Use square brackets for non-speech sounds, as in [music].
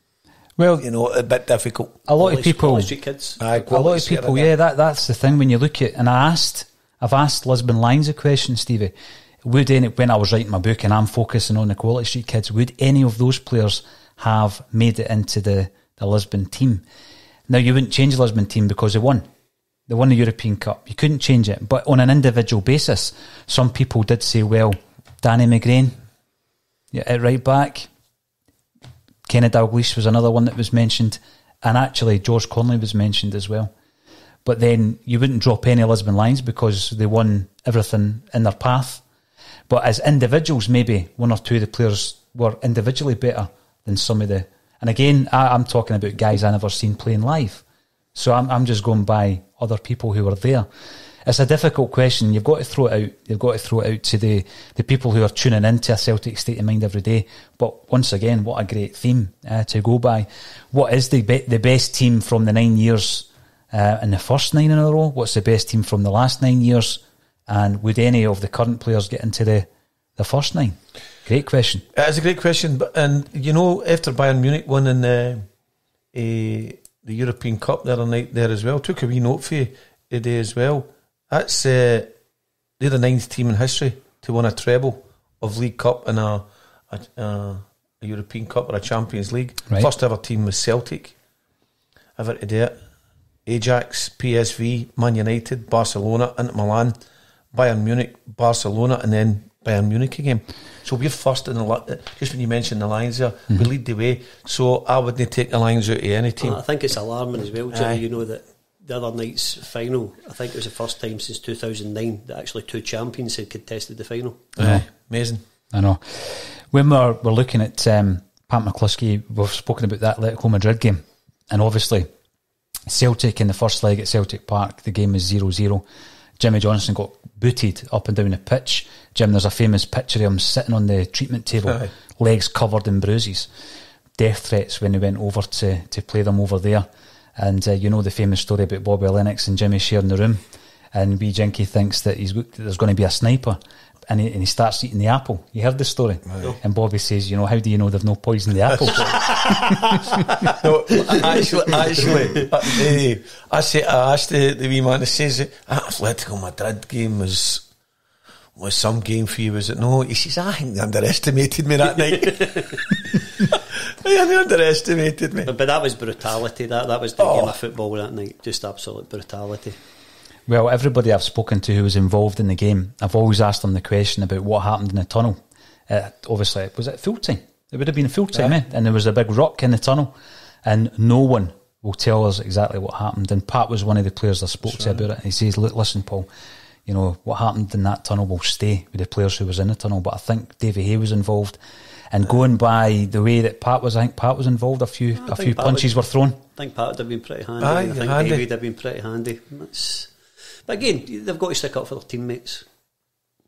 Well, You know, a bit difficult. a lot of people. Street kids. Aye, a lot of people, yeah, that that's the thing when you look at. And I asked, I've asked Lisbon Lions a question, Stevie. Would any when I was writing my book and I'm focusing on the Quality Street kids, would any of those players have made it into the the Lisbon team? Now you wouldn't change the Lisbon team because they won. They won the European Cup. You couldn't change it. But on an individual basis, some people did say, well, Danny McGrain, yeah, at right back, Kenny Dalglish was another one that was mentioned, and actually George Connelly was mentioned as well. But then you wouldn't drop any Lisbon Lions because they won everything in their path. But as individuals, maybe one or two of the players were individually better than some of the. And again, I, I'm talking about guys I never seen playing live. So I'm, I'm just going by other people who were there. It's a difficult question. You've got to throw it out. You've got to throw it out to the, the people who are tuning into a Celtic state of mind every day. But once again, what a great theme uh, to go by. What is the be- the best team from the nine years uh, in the first nine in a row? What's the best team from the last nine years? And would any of the current players get into the, the first nine? Great question. It's a great question, but and you know after Bayern Munich won in the uh, the European Cup the other night there as well, took a wee note for you today as well. That's uh, they're the ninth team in history to win a treble of League Cup and a a, a, a European Cup or a Champions League. Right. First ever team was Celtic ever to. Ajax, PSV, Man United, Barcelona, Inter Milan, Bayern Munich, Barcelona, and then Bayern Munich again. So we're first in the li- just when you mentioned the Lions there, we lead the way. So I wouldn't take the Lions out of any team. I think it's alarming as well, Jimmy. You know that the other night's final, I think it was the first time since 2009 that actually two champions had contested the final. Aye, amazing. I know. When we're, we're looking at um, Pat McCluskey, we've spoken about that Atletico Madrid game. And obviously, Celtic in the first leg at Celtic Park, the game is 0 0. Jimmy Johnstone got booted up and down the pitch. Jim, there's a famous picture of him sitting on the treatment table, Aye. legs covered in bruises. Death threats when he went over to, to play them over there. And uh, you know the famous story about Bobby Lennox and Jimmy sharing the room. And wee Jinky thinks that he's that there's going to be a sniper. And he, and he starts eating the apple. You heard the story? And Bobby says, You know, how do you know they've no poisoned the apple? [laughs] No, actually, actually, uh, I say I asked the, the wee man. He says that Atletico Madrid game was was some game for you, was it? No, he says I think they underestimated me that night. [laughs] yeah, they underestimated me. But, but that was brutality. That that was the Oh. game of football that night. Just absolute brutality. Well, everybody I've spoken to who was involved in the game, I've always asked them the question about what happened in the tunnel. Uh, obviously, was it full time? It would have been full time, Aye. eh? And there was a big rock in the tunnel, and no one will tell us exactly what happened. And Pat was one of the players I spoke to about it. And he says, "Look, listen, Paul, you know what happened in that tunnel will stay with the players who was in the tunnel." But I think Davy Hay was involved. And going by the way that Pat was, I think Pat was involved. A few, I a few Pat punches was- were thrown. I think Pat would have been pretty handy. Aye, I think handy. David would have been pretty handy. That's, but again, they've got to stick up for their teammates.